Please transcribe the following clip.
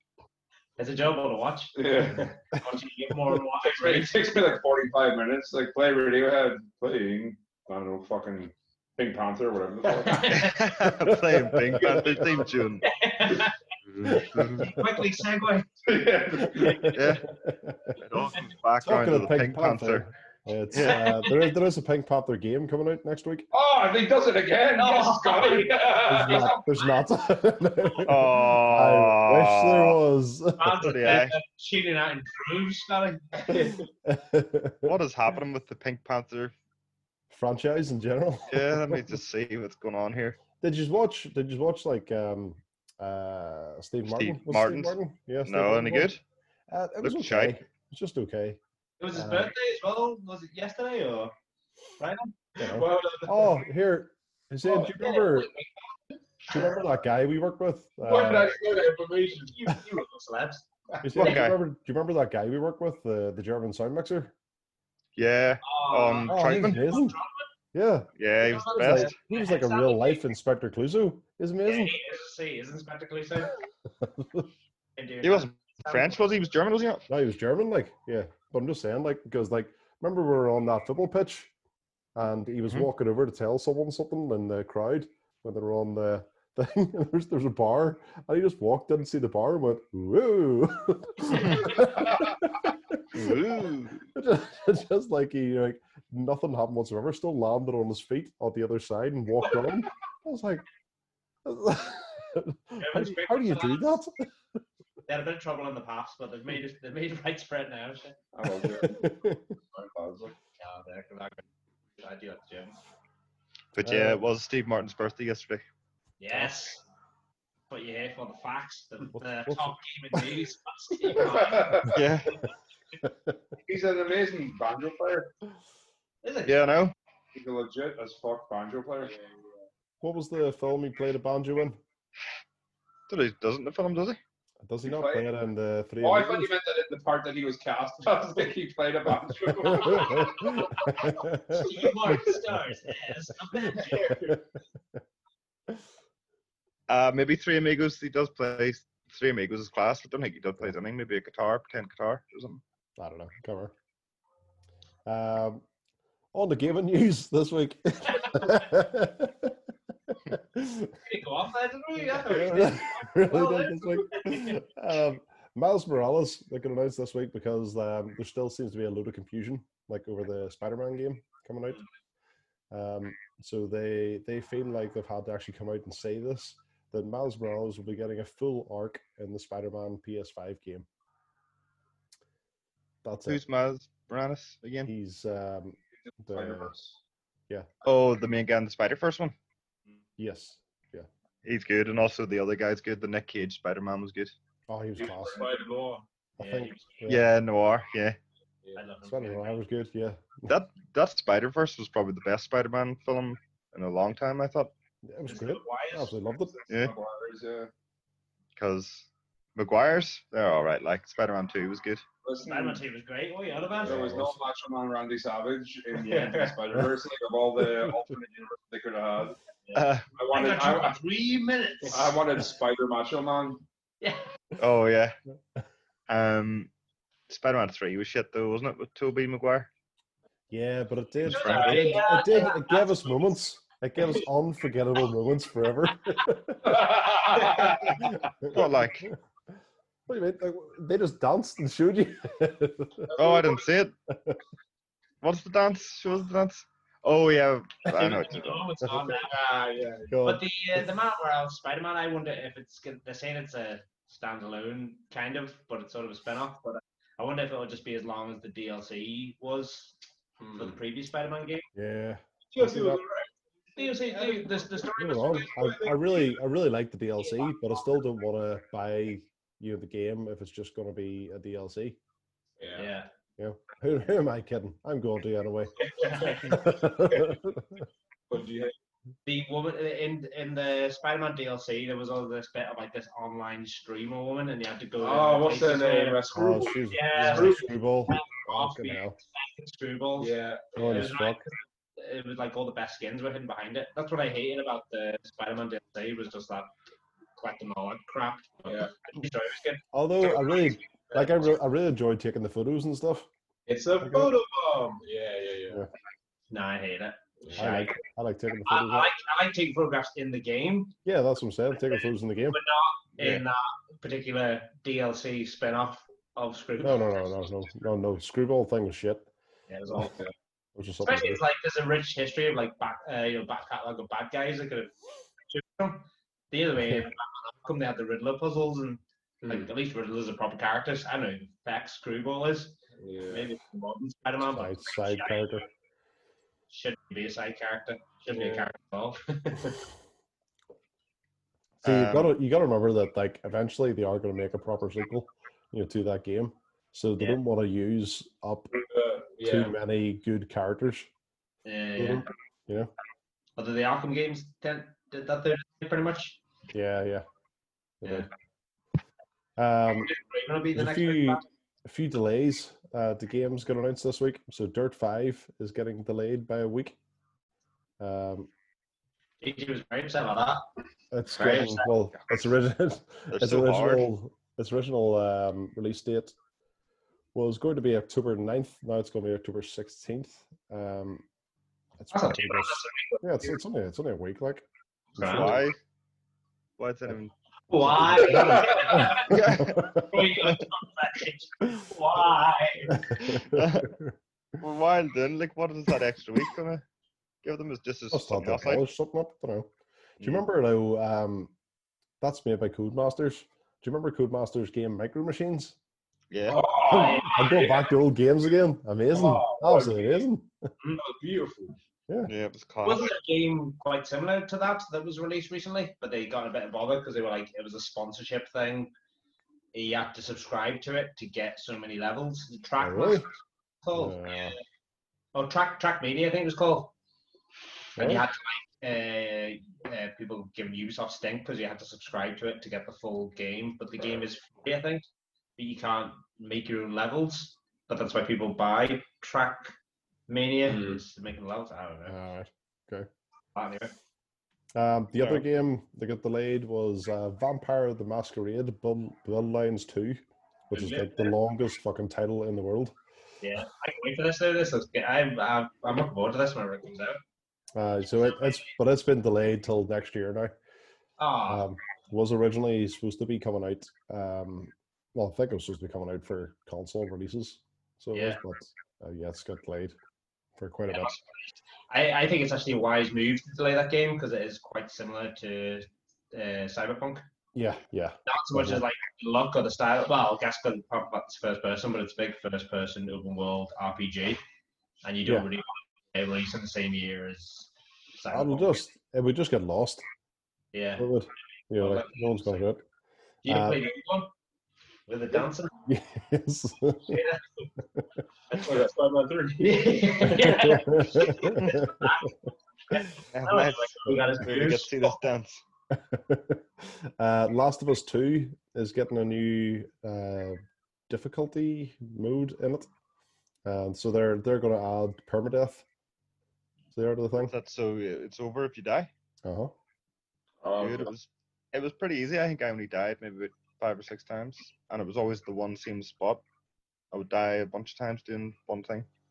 It's a job to watch. Yeah. Once you get more and more it takes me like 45 minutes. Like, play Radiohead, playing, I don't know, fucking Pink Panther, whatever the fuck. Playing Ping Panther theme tune. Quickly segue. yeah. Yeah. It all comes back Talking around to of the Pink, Pink Panther. Panther, it's, Yeah. uh, there, is, there is a Pink Panther game coming out next week. Oh, and he does it again. Oh. Yes, Scotty. There's not. There's not. Oh, I wish there was. Fans are Bloody aye. tuning out in grooves, Scotty. what is happening with the Pink Panther? Franchise in general. Yeah, let me just see what's going on here. Did you watch? Did you watch like um, uh, Steve Martin? Steve Was it Martin's? Martin? Yeah. Steve No, Martin any was? good? Uh, it was Looked okay. shite. It was just okay. It was his Uh, birthday as well. Was it yesterday or Friday? you know. Well, Oh, here, Hussein, Oh, do you remember? Do you remember that guy we worked with? why did Uh, I get that information? You, you were those lads. Hussein, do, Okay. you remember, do you remember that guy we worked with? The the German sound mixer. Yeah, um, on Oh, he was Troutman. amazing. Yeah, Yeah, he was he the was, best. like, he was like a real life Inspector Clouseau. He's Yeah, he amazing. is, see, isn't spectacularly so. He wasn't French, was he? He was German, was he not? No, he was German, like yeah. But I'm just saying, like, because like, remember we were on that football pitch, and he was Mhm. walking over to tell someone something in the crowd when they were on the thing. And there's there's a bar, and he just walked in, see the bar, and went woo. Ooh. just, just like he like nothing happened whatsoever. Still landed on his feet on the other side and walked on. I was like, how, do you, how do you do that? They had a bit of trouble in the past, but they've made it, they've made it widespread now. So. I love it. I was like, Yeah, they're- they're not gonna- I do like the Germans. But yeah, Uh, it was Steve Martin's birthday yesterday. Yes. But you're here for the facts, the, What's- the what's- top game in news. That's Steve Martin, Yeah, He's an amazing banjo player. Is it? yeah, I know. He's a legit as fuck banjo player. What was the film he played a banjo in? Don't know, Doesn't the film, does he? Does he He not played- play it in the three? Oh, I thought Amigos? you meant that in the part that he was cast. I was like, he played a banjo. Steve Martin stars as a manager. Uh, maybe Three Amigos. He does play Three Amigos as class. I don't think he does play anything. Maybe a guitar, pretend guitar or something. I don't know. Cover. Um, on the gaming news this week. We didn't go off there, did we? Yeah. Yeah, Well, really did this week. Um, Miles Morales, they can announce this week because um, there still seems to be a load of confusion, like over the Spider-Man game coming out. Um, so they they feel like they've had to actually come out and say this that Miles Morales will be getting a full arc in the Spider-Man PS5 game. That's it. Who's Miles Moranis again? He's um, the, Spider-Verse. Oh, the main guy in the Spider First one. yes. He's good, and also the other guy's good. The Nick Cage Spider Man was good. Oh, he was He was class. by the law. I Yeah, he think was- Yeah, Noir. Yeah, I love him. Spider-Man was good. Yeah, that that Spider Verse was probably the best Spider Man film in a long time. I thought it was Is great. it wise? Absolutely loved it. Yeah. Spider-Verse, yeah. because Maguire's, they're all right. Like Spider-Man Two was good. Listen, Spider-Man 2 was great. What are you on about? there was no Macho Man Randy Savage in the end of Spider Verse. Like of all the alternate universe they could have had, Uh, I I wanted got you I, for three minutes. I wanted Spider Macho Man. yeah. oh yeah. Um, Spider-Man Three was shit though, wasn't it? With Tobey Maguire. Yeah, but it did. It's It, Frank. did- Yeah, it did. yeah, It gave us moments. It gave us unforgettable moments forever. Well, like, What do you mean? Like, they just danced and showed you. oh, I didn't see it. What's the dance? What was the dance? Oh yeah, I know. What you're doing. Oh, it's on now. Ah, yeah. God. But the uh, the man where I was Spider Man, I wonder if it's g- they're saying it's a standalone kind of, but it's sort of a spin off. But I wonder if it'll just be as long as the DLC was for Hmm. the previous Spider Man game. yeah. Chelsea was Yeah. alright. DLC, the, the, the story You're was wrong. I, I really, I really like the DLC, but I still don't want to buy you know, the game if it's just going to be a DLC. Yeah. Yeah. Who, who am I kidding? I'm going to anyway. But do you the woman in in the Spider Man DLC, there was all this bit of like this online streamer woman, and you had to go. to Oh, what's her places where- name? Uh, oh, Scrooge. she's Yeah. she's a screwball. Off Fucking the hell. Screwballs. Yeah. Holy It was fuck. it was like all the best skins were hidden behind it. That's what I hated about the Spider-Man DLC was just that collecting all that crap. Yeah. Every driver skin. Although I really, like, I, re- I really enjoyed taking the photos and stuff. It's a photo bomb. Yeah, yeah, yeah. No, I hate it. I I, like, I like taking the I, photos. I like I like taking photographs in the game, yeah, that's what I'm saying. Taking photos in the game. but not in that particular DLC spin-off of Scrooge. No, no, no, no, no, no, no. Screwball thing was shit. Yeah, it was awful. It was just something Especially it's like there's a rich history of like back uh, you know back catalogue of bad guys that could have shooted them. The other way, in Batman Arkham, they had the Riddler puzzles and like at least Riddler's a proper character. I don't know who the heck Screwball is. Yeah. Maybe it's the modern Spider-Man, but side, side character. should be a side character. Should be a Yeah. character at all. So you Um, gotta you gotta remember that like eventually they are gonna make a proper sequel, you know, to that game. So they Yeah. don't want to use up Uh, yeah. too many good characters. yeah, with yeah. them, You know? Although the Arkham games tend, did that there pretty much. Yeah, yeah. they Yeah. did. Um, Right, gonna be the there's a next big few battle. a few delays. Uh, the game's got announced this week. So Dirt Five is getting delayed by a week. Um, DJ was very upset about it's Very getting, well, it's original. They're its so hard. original its original um, release date was going to be October 9th. Now it's going to be October 16th. Um, it's That's Oh, not probably too bad, just- yeah, it's, it's only it's only a week. Like Grand. Why? Why is that even? that. Why? Wait, I'm sorry. Why? Well, why then? Like, what is that extra week gonna give them? Is just as Must have something to else, like, polish something up. I don't know. Do you Yeah. remember though? Um, that's made by Codemasters. Do you remember Codemasters game Micro Machines? yeah. Oh, I'm going back to old games again. Amazing, Oh, absolutely amazing. that was beautiful. Yeah, it was Wasn't class. a game quite similar to that that was released recently? But they got in a bit of bother because they were like it was a sponsorship thing. You had to subscribe to it to get so many levels. The track Oh, really? was called. Yeah. yeah. Oh, track track media, I think it was called. And you Right? had to like uh, uh, people giving Ubisoft stink because you had to subscribe to it to get the full game. But the game is free, I think. But you can't make your own levels. But that's why people buy track mania Hmm. is to make the levels. I don't know. All right. Anyway. Um, the other Sorry. game that got delayed was uh, Vampire the Masquerade Blood, Bloodlines 2, which is Isn't it? like the longest fucking title in the world. Yeah, I can wait for this though. This is good. I'm I'm I'm looking forward to this when it comes out. Uh, so it, it's but it's been delayed till next year now. Ah, Um, was originally supposed to be coming out. Um, well, I think it was supposed to be coming out for console releases. So it Yeah. was, but uh, yeah, it's got delayed for quite a Yeah. bit. I, I think it's actually a wise move to delay that game because it is quite similar to uh, Cyberpunk. Yeah, yeah, Not so much as like the look or the style. Well, I guess because it's first person, but it's a big first person open world RPG, and you don't Yeah. really want to release in the same year as It'll Cyberpunk. just it would just get lost. yeah, It would. You know, like no one's gonna do it. you can Uh, play the other one with the dancing. Yes. Oh, that's five by three. yeah, Yeah, I was like, nice. we got his We get to goose. see this dance. uh, Last of Us Two is getting a new uh, difficulty mode in it, and so they're they're going to add permadeath. There to the thing. That's so it's over if you die. Uh huh. Oh, Dude, it was it was pretty easy. I think I only died maybe about five or six times, and it was always the one same spot. I would die a bunch of times doing one thing.